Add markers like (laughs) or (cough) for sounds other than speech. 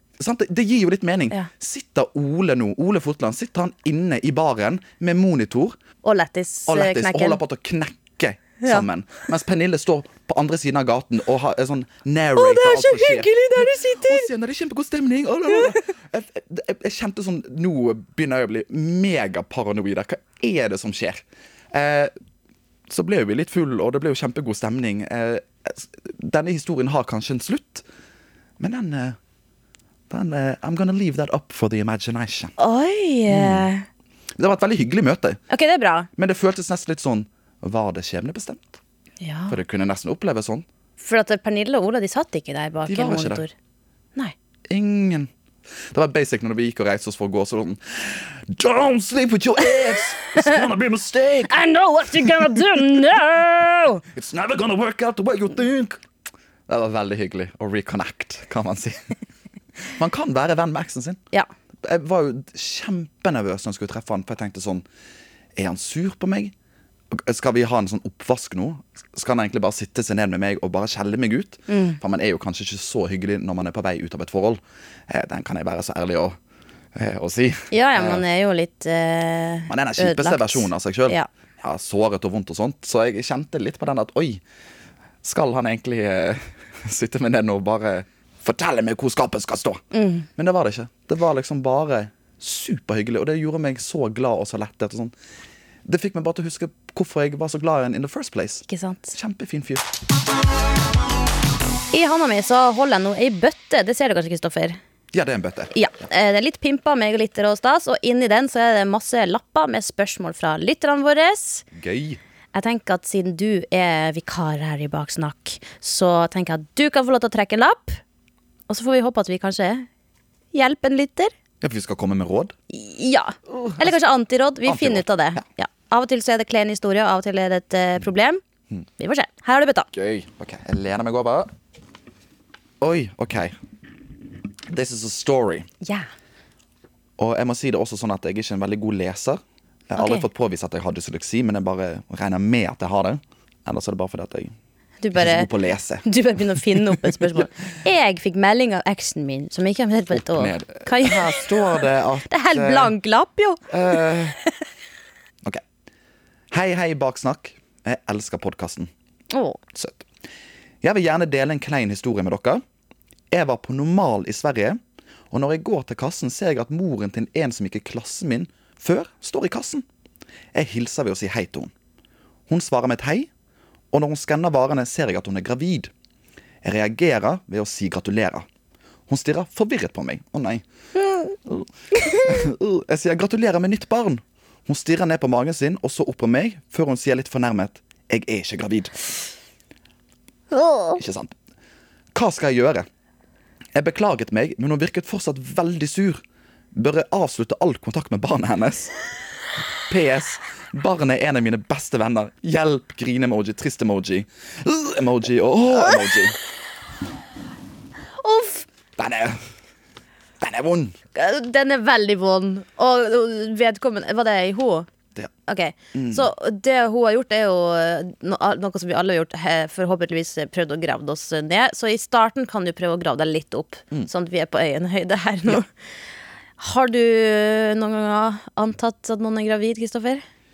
Sant? Det, det gir jo litt mening. Ja. Sitter Ole nå, Ole Fotland, sitter han inne i baren med monitor Og eh, og lettis og lættisknekken. holder på til å knekke Ja. sammen, mens Pernille står på andre siden av gaten og har en sånn narrate Å, det er alt så som skjer. hyggelig der du sitter! Og sier, "Nei, det er kjempegod stemning. å, la, la, la." Jeg, jeg, jeg kjente sånn Nå begynner jeg å bli megaparanoid. her. Hva er det som skjer? Eh, så ble jo vi litt full, og det ble jo kjempegod stemning. Eh, denne historien har kanskje en slutt, men den, eh, den eh, I'm gonna leave that up for the imagination. Oi! Mm. Det var et veldig hyggelig møte, Ok, det er bra. men det føltes nesten litt sånn Var det skjebnebestemt? Ja. For det kunne nesten oppleves sånn. For at eh, Pernille og Ola de satt ikke der bak De var en ikke monitor. Nei. Ingen. Det var basic når vi gikk og reiste oss for å gå sånn Don't sleep with your ex! It's gonna be a mistake! I know what you're gonna do now! It's never gonna work out the way you think! Det var veldig hyggelig å reconnect, kan man si. Man kan være venn med eksen sin. Ja. Jeg var jo kjempenervøs når jeg skulle treffe han, for jeg tenkte sånn Er han sur på meg? Skal vi ha en sånn oppvask nå? Skal han egentlig bare sitte seg ned med meg og bare skjelle meg ut? For man er jo kanskje ikke så hyggelig når man er på vei ut av et forhold. Eh, Den kan jeg være så ærlig å, eh, å si. Ja, ja, man er jo litt eh, Man er den kjipeste ødelagt. versjonen av seg sjøl. Ja. Ja, såret og vondt og sånt. Så jeg kjente litt på den at oi, skal han egentlig eh, (laughs) sitte med den og bare fortelle meg hvor skapet skal stå? Mm. Men det var det ikke. Det var liksom bare superhyggelig, og det gjorde meg så glad og så lettet. Og sånn. Det fikk meg bare til å huske hvorfor jeg var så glad i han in the first place. Ikke sant? Kjempefin fyr. I handa mi så holder jeg nå ei bøtte. Det ser du kanskje, Kristoffer? Ja, det er en bøtte. Ja, eh, Det er litt pimpa, megalitter og stas, og inni den så er det masse lapper med spørsmål fra lytterne våre. Gøy. Jeg tenker at Siden du er vikar her i Baksnakk, så tenker jeg at du kan få lov til å trekke en lapp. Og så får vi håpe at vi kanskje hjelper en lytter. Ja, for vi skal komme med råd. Ja. Eller kanskje antiråd. Vi Antiråd, finner ut av det. Ja. Av og til så er det klen historie, og av og til er det et eh, problem. Hmm. Vi får se. Her har du bøtta. Gøy. Ok, jeg lener meg over. Oi, ok. This is a story. Ja. Og jeg må si det også sånn at jeg er ikke en veldig god leser. Jeg har aldri Ok. fått påvist at jeg har dysleksi, men jeg bare regner med at jeg har det. Ellers er det bare fordi at jeg Du ikke er bare så (laughs) god på å lese. Du bare begynner å finne opp et (laughs) spørsmål. Jeg fikk melding av eksen min, som jeg ikke har sett på et Opp år. ned. Hva gjør Her står det at Det er helt eh, blank lapp, jo. eh, (laughs) OK. Hei, hei, Baksnakk. Jeg elsker podkasten. Åh. Søtt. Jeg vil gjerne dele en klein historie med dere. Jeg var på normal i Sverige, og når jeg går til kassen, ser jeg at moren til en som gikk i klassen min før, står i kassen. Jeg hilser ved å si hei til henne. Hun svarer med et hei, og når hun skanner varene, ser jeg at hun er gravid. Jeg reagerer ved å si gratulerer. Hun stirrer forvirret på meg. Å nei. Uh, Jeg sier gratulerer med nytt barn. Hun stirrer ned på magen sin og så opp på meg, før hun sier litt fornærmet jeg er ikke gravid. Ikke sant? Hva skal jeg gjøre? Jeg beklaget meg, men hun virket fortsatt veldig sur. Bør jeg avslutte all kontakt med barnet hennes? PS. Barnet er en av mine beste venner. Hjelp! Grine-emoji, trist-emoji, uh, emoji og åh-emoji. Uff! Den er Den er vond. Den er veldig vond. Og og vedkommende Var det i hun? Det, Ok, Så det hun har gjort, er jo eh, no- noe som vi alle har gjort. he- Forhåpentligvis eh, prøvd å grave oss ned. Så i starten kan du prøve å grave deg litt opp, sånn at vi er på øyenhøyde her nå. Har du noen ganger antatt at noen er gravid, Kristoffer?